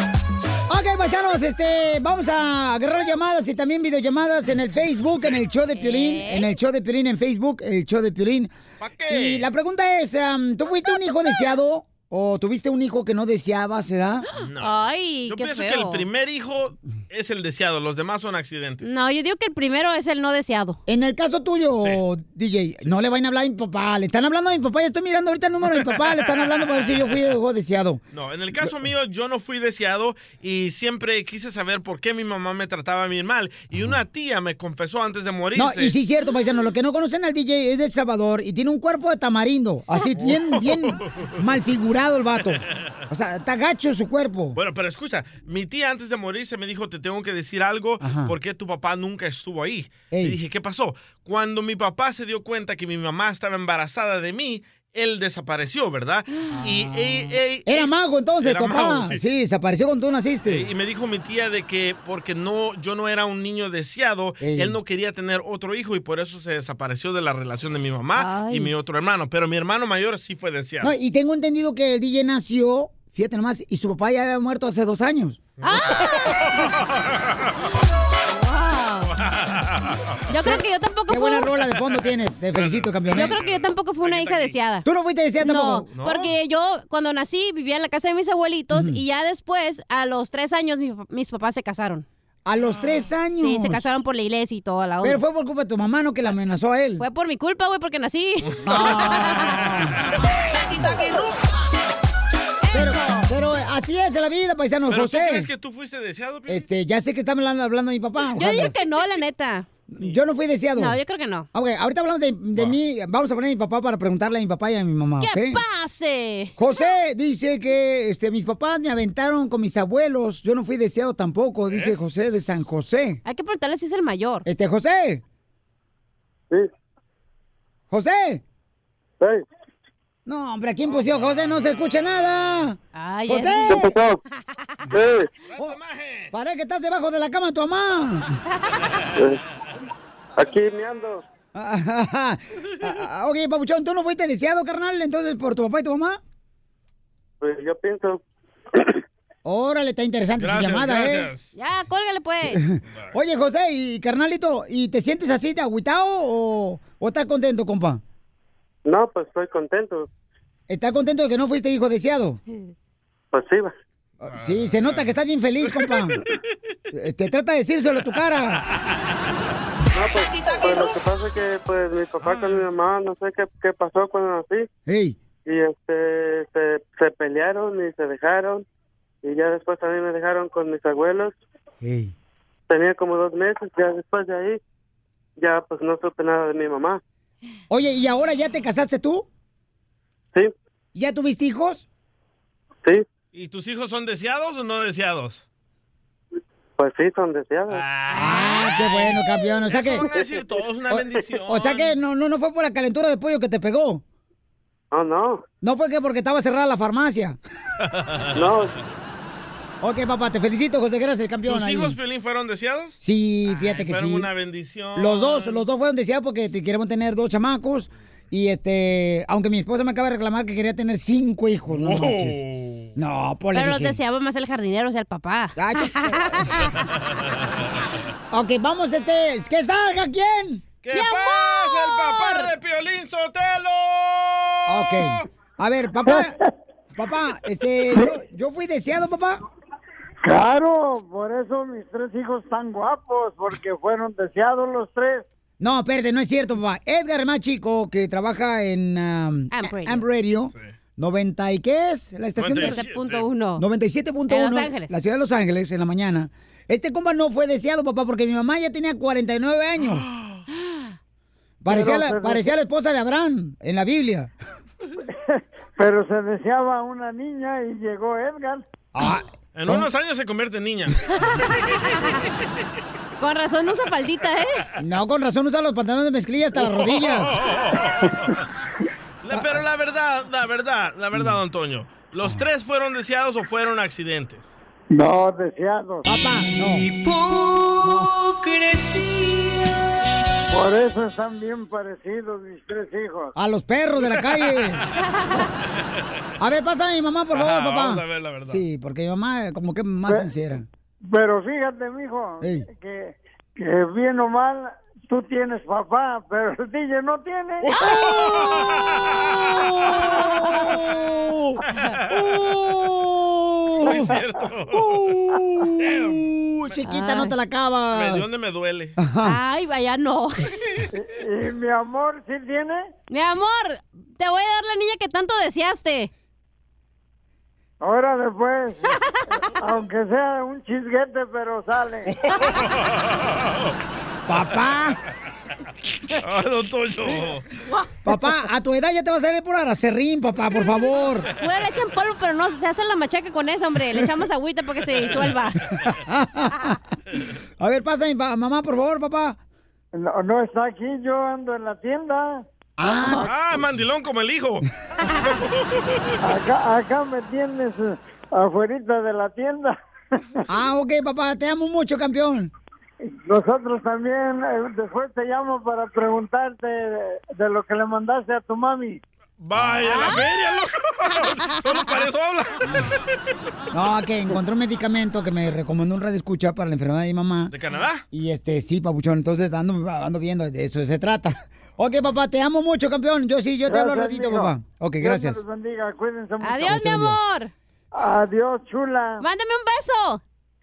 Ok, paisanos, este, vamos a agarrar llamadas y también videollamadas en el Facebook, en el show de Piolín, en el show de Piolín, en Facebook, el show de Piolín. Y la pregunta es, am, ¿tú fuiste un hijo deseado o tuviste un hijo que no deseabas, edad? No. Ay, Yo Ah, qué pienso feo. que el primer hijo es el deseado, los demás son accidentes. No, yo digo que el primero es el no deseado. En el caso tuyo, DJ, no le vayan a hablar a mi papá, le están hablando a mi papá, ya estoy mirando ahorita el número de mi papá, le están hablando para ver si yo fui hijo deseado. No, en el caso mío yo no fui deseado y siempre quise saber por qué mi mamá me trataba bien mal y una tía me confesó antes de morirse. No, y sí es cierto, paisano, lo que no conocen al DJ es de El Salvador y tiene un cuerpo de tamarindo, así bien, bien mal figurado el vato. O sea, está gacho su cuerpo. Bueno, pero escucha, mi tía antes de morirse me dijo, te tengo que decir algo porque tu papá nunca estuvo ahí. Ey. Y dije, ¿qué pasó? Cuando mi papá se dio cuenta que mi mamá estaba embarazada de mí, él desapareció, ¿verdad? Ah. Y, ey, ey, Era mago entonces, Era tu papá. mago, sí. sí. desapareció cuando tú naciste. y me dijo mi tía de que porque no yo no era un niño deseado, Ey. él no quería tener otro hijo y por eso se desapareció de la relación de mi mamá Ay. y mi otro hermano, pero mi hermano mayor sí fue deseado. No, y tengo entendido que el DJ nació, fíjate nomás, y su papá ya había muerto hace dos años. Yo creo que yo tampoco Qué fui- buena rola de fondo tienes. Te felicito, campeón. Yo creo que yo tampoco fui una hija deseada. ¿Tú no fuiste deseada No, tampoco? ¿No? porque yo cuando nací vivía en la casa de mis abuelitos Ujú. y ya después, a los tres años, mi pap- mis papás se casaron. ¿A los tres años? Sí, se casaron por la iglesia y toda la onda. Pero fue por culpa de tu mamá, ¿no? Que la amenazó a él. Fue por mi culpa, güey, porque nací. Pero, Pero eh, así es la vida, paisano. ¿Pero José. tú crees que tú fuiste deseado? Piolín? Este, ya sé que está hablando, hablando de mi papá. Yo digo que no, la neta. Yo no fui deseado. No, yo creo que no. Ok, ahorita hablamos de, de mí. Vamos a poner a mi papá para preguntarle a mi papá y a mi mamá. ¡Que ¿ok? pase! José dice que este, mis papás me aventaron con mis abuelos. Yo no fui deseado tampoco, dice José de San José. Hay que preguntarle si es el mayor. Este, José. Sí. José. Sí. No, hombre, aquí en pusió José no se escucha nada. Ay, José. es- ¿Qué pasó? Eh, Oh, parece que estás debajo de la cama de tu mamá. eh, Aquí me ando. Ah, ah, ok, Papuchón, ¿tú no fuiste deseado, carnal, entonces, por tu papá y tu mamá? Pues yo pienso. Órale, está interesante Gracias, su llamada, gracias. ¿eh? Ya, cólgale pues. Oye, José, y carnalito, ¿y te sientes así de agüitado o, o estás contento, compa? No, pues estoy contento. ¿Estás contento de que no fuiste hijo deseado? Pues sí, va. Ah. Sí, se nota que estás bien feliz, compa. Este, trata de decírselo a tu cara. No, pues, pues lo que pasa es que pues mi papá con mi mamá, no sé qué, qué pasó cuando nací. Ey. Y este, se, se pelearon y se dejaron. Y ya después también me dejaron con mis abuelos. Ey. Tenía como dos meses, ya después de ahí, ya pues no supe nada de mi mamá. Oye, ¿y ahora ya te casaste tú? Sí. ¿Ya tuviste hijos? ¿Y tus hijos son deseados o no deseados? Pues sí, son deseados. Ah, qué bueno, campeón. O sea Eso que. van a decir todos, una o- bendición. O, sea que no, no, no fue por la calentura de pollo que te pegó. No, no. No fue que porque estaba cerrada la farmacia. No. Ok, papá, te felicito, José. Gracias, campeón. ¿Tus ahí. hijos, Piolín, fueron deseados? Sí, fíjate que fueron sí. una bendición. Los dos, los dos fueron deseados porque te- queremos tener dos chamacos. Y este, aunque mi esposa me acaba de reclamar que quería tener cinco hijos, no Oh. manches. No, por Pero los deseaba más el jardinero, o sea, el papá. Ah, eh, Ok, vamos, este, que salga quién. ¡Que pase el papá de Piolín Sotelo! Ok. A ver, papá, papá, este, yo, yo fui deseado, papá. Claro, por eso mis tres hijos tan guapos, Pues, porque fueron deseados los tres. No, espérate, no es cierto, papá. Edgar, el más chico, que trabaja en um, Amp Radio. Amp Radio, 90 y qué es la estación Este de- 97.1. 97.1. En Los Ángeles. La ciudad de Los Ángeles, en la mañana. Este compa no fue deseado, papá, porque mi mamá ya tenía 49 años. Parecía, Pero, la, pero- parecía la esposa de Abraham en la Biblia. Pero se deseaba una niña y llegó Edgar. Ah. En unos años se convierte en niña. Con razón usa faldita, ¿eh? No, con razón usa los pantalones de mezclilla hasta las rodillas. La- pero la verdad, la verdad, la verdad, don Antonio. ¿Los tres fueron deseados o fueron accidentes? No, deseados. Papá, no. Por eso están bien parecidos mis tres hijos. A los perros de la calle. A ver, pasa a mi mamá, por favor, Ajá, papá. vamos a ver la verdad. Sí, porque mi mamá, como que más Pe- sincera. Pero fíjate, mijo, Ey. que, que bien o mal, tú tienes papá, pero el DJ no tiene. ¡Oh! No es cierto. Uh, chiquita, no te la Me dio acabas. donde me duele. Ay, vaya, no. ¿Y mi amor sí tiene? Mi amor, te voy a dar la niña que tanto deseaste. Ahora después, pues. aunque sea un chisguete, pero sale. Papá, Ah, don Toño. papá, a tu edad ya te va a salir por aracerrín, papá, por favor. Pura leche en polvo, pero no, se hace la machaca con esa, hombre. Le echamos agüita para que se disuelva. A ver, pasa mi pa- mamá, por favor, papá. No, no está aquí, yo ando en la tienda. Ah, mandilón como el hijo. Acá, acá me tienes eh, afuerita de la tienda. Ah, ok, papá, te amo mucho, campeón. Nosotros también, eh, después te llamo para preguntarte de, de lo que le mandaste a tu mami. Vaya, Ah. la feria, loco. Solo para eso habla. No, que encontré un medicamento que me recomendó un radio escucha para la enfermedad de mi mamá. ¿De Canadá? Y este, sí, papuchón, entonces ando, ando viendo, de eso se trata. Ok, papá, te amo mucho, campeón. Yo sí, yo te hablo al ratito, papá. Ok, gracias. Dios me los bendiga, cuídense mucho. Adiós, mi amor. Adiós, chula. Mándame un beso.